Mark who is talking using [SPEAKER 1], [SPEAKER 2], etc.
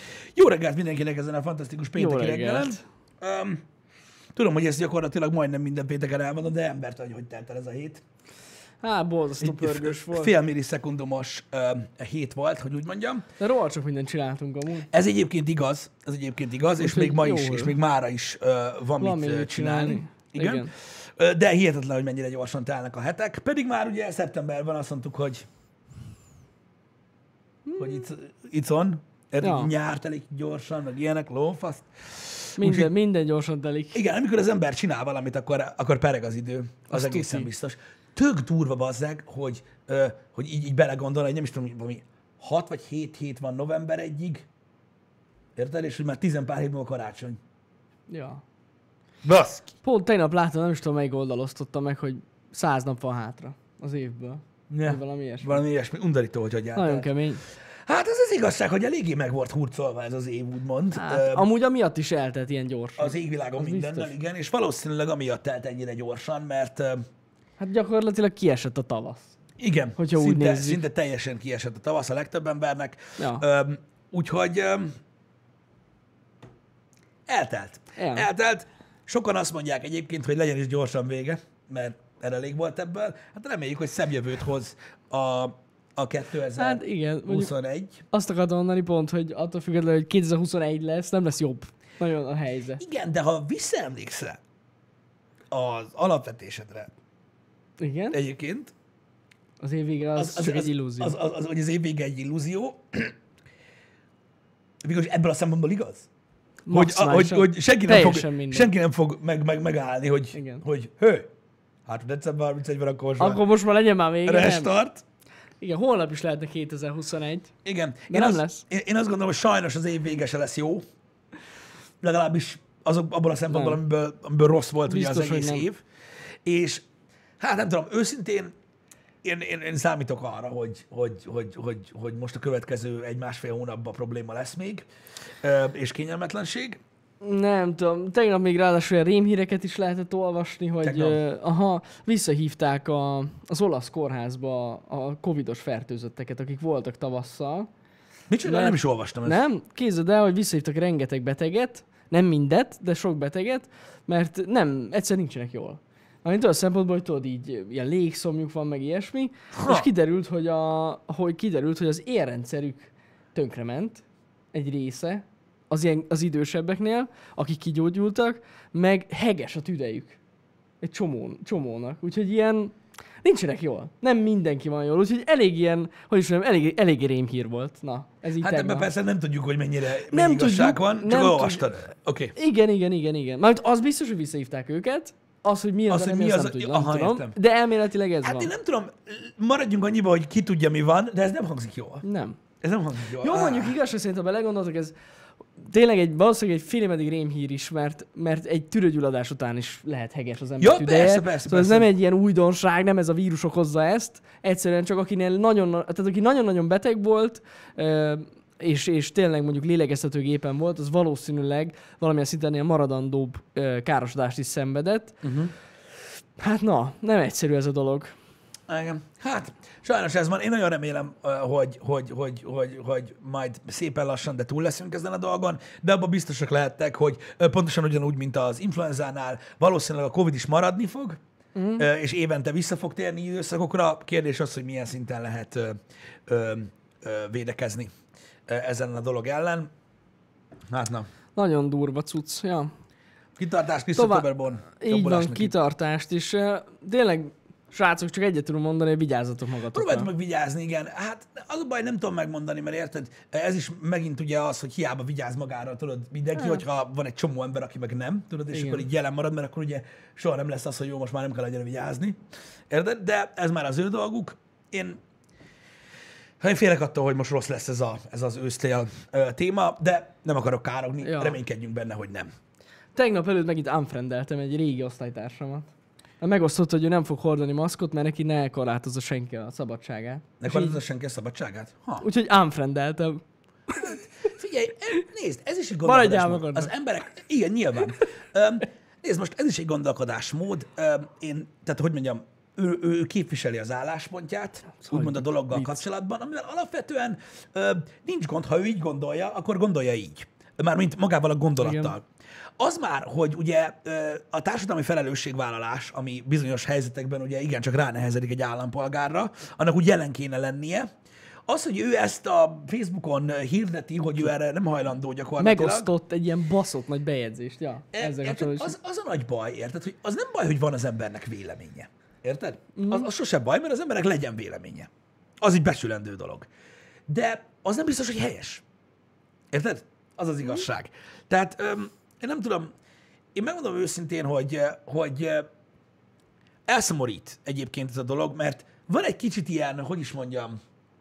[SPEAKER 1] Jó reggelt mindenkinek ezen a fantasztikus pénteki
[SPEAKER 2] reggelt.
[SPEAKER 1] reggelen. Um, tudom, hogy ezt gyakorlatilag majdnem minden pénteken elmondom, de embert vagy, hogy telt el ez a hét.
[SPEAKER 2] Á, Hát, borzasztó pörgős volt.
[SPEAKER 1] Fél millisekundomos um, hét volt, hogy úgy mondjam.
[SPEAKER 2] De rohadt sok mindent csináltunk amúgy.
[SPEAKER 1] Ez egyébként igaz, ez egyébként igaz, és
[SPEAKER 2] Úgyhogy
[SPEAKER 1] még ma
[SPEAKER 2] jó.
[SPEAKER 1] is, és még mára is uh, van,
[SPEAKER 2] Van
[SPEAKER 1] mit
[SPEAKER 2] mit
[SPEAKER 1] uh, csinálni.
[SPEAKER 2] csinálni.
[SPEAKER 1] Igen. Igen.
[SPEAKER 2] Igen.
[SPEAKER 1] Ö, De hihetetlen, hogy mennyire gyorsan telnek a hetek. Pedig már ugye szeptemberben azt mondtuk, hogy hogy itt, itt van, Hmm. ja.
[SPEAKER 2] Ja.
[SPEAKER 1] nyár telik gyorsan, meg ilyenek, lófaszt.
[SPEAKER 2] Minden, minden gyorsan telik.
[SPEAKER 1] Igen, amikor az ember csinál valamit, akkor, akkor pereg az idő. Az
[SPEAKER 2] Azt
[SPEAKER 1] egészen
[SPEAKER 2] tudni.
[SPEAKER 1] biztos. Tök durva bazzeg, hogy, ö, hogy így, így belegondol, hogy nem is tudom, hogy valami 6 vagy 7 hét van november egyig. Érted? És hogy már 10 pár hét múlva karácsony.
[SPEAKER 2] Ja.
[SPEAKER 1] Baszki.
[SPEAKER 2] Pont tegnap láttam, nem is tudom melyik oldal osztotta meg, hogy száz nap van hátra az évből.
[SPEAKER 1] Ja.
[SPEAKER 2] Vagy Valami ilyesmi.
[SPEAKER 1] Valami ilyesmi, undorító, hogy hogy
[SPEAKER 2] Nagyon
[SPEAKER 1] állt.
[SPEAKER 2] kemény.
[SPEAKER 1] Hát ez az igazság, hogy eléggé meg volt hurcolva ez az év, úgymond.
[SPEAKER 2] Hát,
[SPEAKER 1] Ö,
[SPEAKER 2] amúgy amiatt is eltelt ilyen gyorsan.
[SPEAKER 1] az égvilágon
[SPEAKER 2] az
[SPEAKER 1] mindennel,
[SPEAKER 2] biztos.
[SPEAKER 1] igen, és valószínűleg amiatt telt ennyire gyorsan, mert ö,
[SPEAKER 2] Hát gyakorlatilag kiesett a tavasz.
[SPEAKER 1] igen,
[SPEAKER 2] Hogyha úgy
[SPEAKER 1] szinte,
[SPEAKER 2] nézzük.
[SPEAKER 1] szinte teljesen kiesett a tavasz a legtöbb embernek,
[SPEAKER 2] Ja.
[SPEAKER 1] Öm, úgyhogy öm, eltelt.
[SPEAKER 2] El.
[SPEAKER 1] Eltelt. Sokan azt mondják egyébként, hogy legyen is gyorsan vége, mert erre elég volt ebből. Hát reméljük, hogy szebb jövőt hoz a, a 2021.
[SPEAKER 2] Hát igen, mondjuk azt akartam mondani pont, hogy attól függetlenül, hogy 2021 lesz, nem lesz jobb. Nagyon a helyzet.
[SPEAKER 1] Igen, de ha visszaemlékszel az alapvetésedre
[SPEAKER 2] Igen?
[SPEAKER 1] egyébként,
[SPEAKER 2] Az év vége az, az, az, egy illúzió.
[SPEAKER 1] Az, az, az, hogy az év vége egy illúzió, Végülis ebből a szempontból igaz? Hogy, a, hogy,
[SPEAKER 2] Maximálisan.
[SPEAKER 1] hogy senki, nem
[SPEAKER 2] Teljesen
[SPEAKER 1] fog,
[SPEAKER 2] mindegy.
[SPEAKER 1] senki nem fog meg, meg, megállni, hogy,
[SPEAKER 2] Igen.
[SPEAKER 1] hogy hő, hát december 31-ben akkor most
[SPEAKER 2] Akkor
[SPEAKER 1] akkor
[SPEAKER 2] most már legyen már vége, nem?
[SPEAKER 1] restart.
[SPEAKER 2] Igen, holnap is lehetne 2021.
[SPEAKER 1] Igen.
[SPEAKER 2] nem
[SPEAKER 1] azt,
[SPEAKER 2] lesz.
[SPEAKER 1] Én, én azt gondolom, hogy sajnos az év vége se lesz jó. Legalábbis azok, abból a szempontból,
[SPEAKER 2] Nem.
[SPEAKER 1] amiből, amiből rossz volt ugye az
[SPEAKER 2] Biztos, hogy
[SPEAKER 1] egész
[SPEAKER 2] nem.
[SPEAKER 1] év. És hát nem tudom, őszintén én, én, én számítok arra, hogy, hogy, hogy, hogy, hogy most a következő egy-másfél hónapban probléma lesz még, ö, és kényelmetlenség.
[SPEAKER 2] Nem tudom, tegnap még ráadásul ilyen rémhíreket is lehetett olvasni, hogy
[SPEAKER 1] Tegnap?
[SPEAKER 2] ö, aha, visszahívták a, az olasz kórházba a covidos fertőzötteket, akik voltak tavasszal.
[SPEAKER 1] Micsoda?
[SPEAKER 2] Nem.
[SPEAKER 1] Nem is olvastam ezt.
[SPEAKER 2] Nem? Képzeld el, hogy visszahívtak rengeteg beteget, nem mindet, de sok beteget, mert nem, egyszer nincsenek jól. Amint olyan szempontból, hogy tudod, így ilyen légszomjuk van, meg ilyesmi,
[SPEAKER 1] Ha.
[SPEAKER 2] ha. és kiderült, hogy, a, hogy kiderült, hogy az érrendszerük tönkrement, egy része, az, ilyen, az idősebbeknél, akik kigyógyultak, meg heges a tüdejük. Egy csomón, csomónak. Úgyhogy ilyen nincsenek jól. Nem mindenki van jól, úgyhogy elég ilyen, hogy is mondjam, elég, elég rémhír volt. Na, ez így
[SPEAKER 1] Hát
[SPEAKER 2] tegnap.
[SPEAKER 1] ebben persze nem tudjuk, hogy mennyire nem
[SPEAKER 2] Nem
[SPEAKER 1] igazság
[SPEAKER 2] tudjuk,
[SPEAKER 1] van, csak
[SPEAKER 2] nem
[SPEAKER 1] olvastad. Oké. Okay.
[SPEAKER 2] Igen, igen, igen, igen. Mármint az biztos, hogy visszahívták őket, az, hogy mi az,
[SPEAKER 1] Az,
[SPEAKER 2] az
[SPEAKER 1] hogy
[SPEAKER 2] nem,
[SPEAKER 1] mi
[SPEAKER 2] mi az,
[SPEAKER 1] az-
[SPEAKER 2] nem tudjuk,
[SPEAKER 1] aha,
[SPEAKER 2] nem tudom.
[SPEAKER 1] értem.
[SPEAKER 2] De elméletileg ez
[SPEAKER 1] Hát
[SPEAKER 2] van.
[SPEAKER 1] én nem tudom, maradjunk annyiba, hogy ki tudja, mi van, de ez nem hangzik jól.
[SPEAKER 2] Nem.
[SPEAKER 1] Ez nem hangzik jól.
[SPEAKER 2] Jó,
[SPEAKER 1] Ah.
[SPEAKER 2] mondjuk igaz, hogy szerintem ha belegondoltok, ez tényleg egy, valószínűleg egy félemedig rémhír is, mert, mert egy tüdőgyulladás után is lehet heges az ember
[SPEAKER 1] Ja,
[SPEAKER 2] tüdeje.
[SPEAKER 1] persze, persze,
[SPEAKER 2] szóval ez
[SPEAKER 1] persze.
[SPEAKER 2] nem egy ilyen újdonság, nem ez a vírus okozza ezt. Egyszerűen csak akinél nagyon, tehát aki nagyon-nagyon beteg volt, ö, és, és tényleg mondjuk lélegeztetőgépen volt, az valószínűleg valamilyen szinten ilyen maradandóbb ö, károsodást is szenvedett.
[SPEAKER 1] Mhm.
[SPEAKER 2] Hát na, nem egyszerű ez a dolog.
[SPEAKER 1] Igen. Hát, sajnos ez van. Én nagyon remélem, ö, hogy, hogy, hogy, hogy, hogy majd szépen lassan, de túl leszünk ezen a dolgon, de abban biztosak lehettek, hogy ö, pontosan ugyanúgy, mint az influenzánál, valószínűleg a Covid is maradni fog, mm. és évente vissza fog térni időszakokra. Kérdés az, hogy milyen szinten lehet ö, ö, ö, védekezni ö, ezen a dolog ellen. Hát na.
[SPEAKER 2] Nagyon durva cucc, ja.
[SPEAKER 1] Kitartás Christopher Bon.
[SPEAKER 2] Így van, kitartást is. Ö, Tényleg, srácok, csak egyet tudom mondani, hogy vigyázzatok magatokra.
[SPEAKER 1] Próbálj meg vigyázni, igen. Hát az a baj, nem tudom megmondani, mert érted, ez is megint ugye az, hogy hiába vigyáz magára, tudod, mindenki,
[SPEAKER 2] Hát.
[SPEAKER 1] hogyha van egy csomó ember, aki meg nem, tudod, és
[SPEAKER 2] Igen.
[SPEAKER 1] akkor így jelen marad, mert akkor ugye soha nem lesz az, hogy jó, most már nem kell annyira vigyázni. Érted? De ez már az ő dolguk. Én én félek attól, hogy most rossz lesz ez, a, ez az ősztél ö, téma, de nem akarok károgni, ja.
[SPEAKER 2] Ja.
[SPEAKER 1] reménykedjünk benne, hogy nem.
[SPEAKER 2] Tegnap előtt megint unfriendeltem egy régi osztálytársamat. Mert Megosztotta, hogy ő nem fog hordani maszkot, mert neki ne korlátozza senki a szabadságát.
[SPEAKER 1] Ne
[SPEAKER 2] És így-
[SPEAKER 1] korlátozza senki a szabadságát? Ha.
[SPEAKER 2] Úgyhogy unfriendeltem.
[SPEAKER 1] Figyelj, e- nézd, ez is egy gondolkodásmód.
[SPEAKER 2] magadnak.
[SPEAKER 1] Az emberek, igen, nyilván. Öm, nézd, most ez is egy gondolkodásmód. Öm, én, tehát hogy mondjam, ő, ő képviseli az álláspontját, úgymond a dologgal kapcsolatban, amivel alapvetően ö, nincs gond, ha ő így gondolja, akkor gondolja így. Mármint magával a gondolattal.
[SPEAKER 2] Igen.
[SPEAKER 1] Az már, hogy ugye ö, a társadalmi felelősségvállalás, ami bizonyos helyzetekben ugye igencsak ránehezedik egy állampolgárra, annak úgy jelen kéne lennie. Az, hogy ő ezt a Facebookon hirdeti, hogy ő erre nem hajlandó gyakorlatilag.
[SPEAKER 2] Megosztott egy ilyen baszott nagy bejegyzést, ja.
[SPEAKER 1] E-
[SPEAKER 2] Ezzel
[SPEAKER 1] érted,
[SPEAKER 2] kapcsolatban
[SPEAKER 1] az, az a nagy baj, érted? Hogy az nem baj, hogy van az embernek véleménye. Érted?
[SPEAKER 2] Mhm.
[SPEAKER 1] Mm. Az, az sose baj, mert az embernek legyen véleménye. Az egy becsülendő dolog. De az nem biztos, hogy helyes. Érted? Az
[SPEAKER 2] Mhm.
[SPEAKER 1] az igazság. Tehát öm, én nem tudom, én megmondom őszintén, hogy, eh, hogy eh, elszomorít egyébként ez a dolog, mert van egy kicsit ilyen, hogy is mondjam,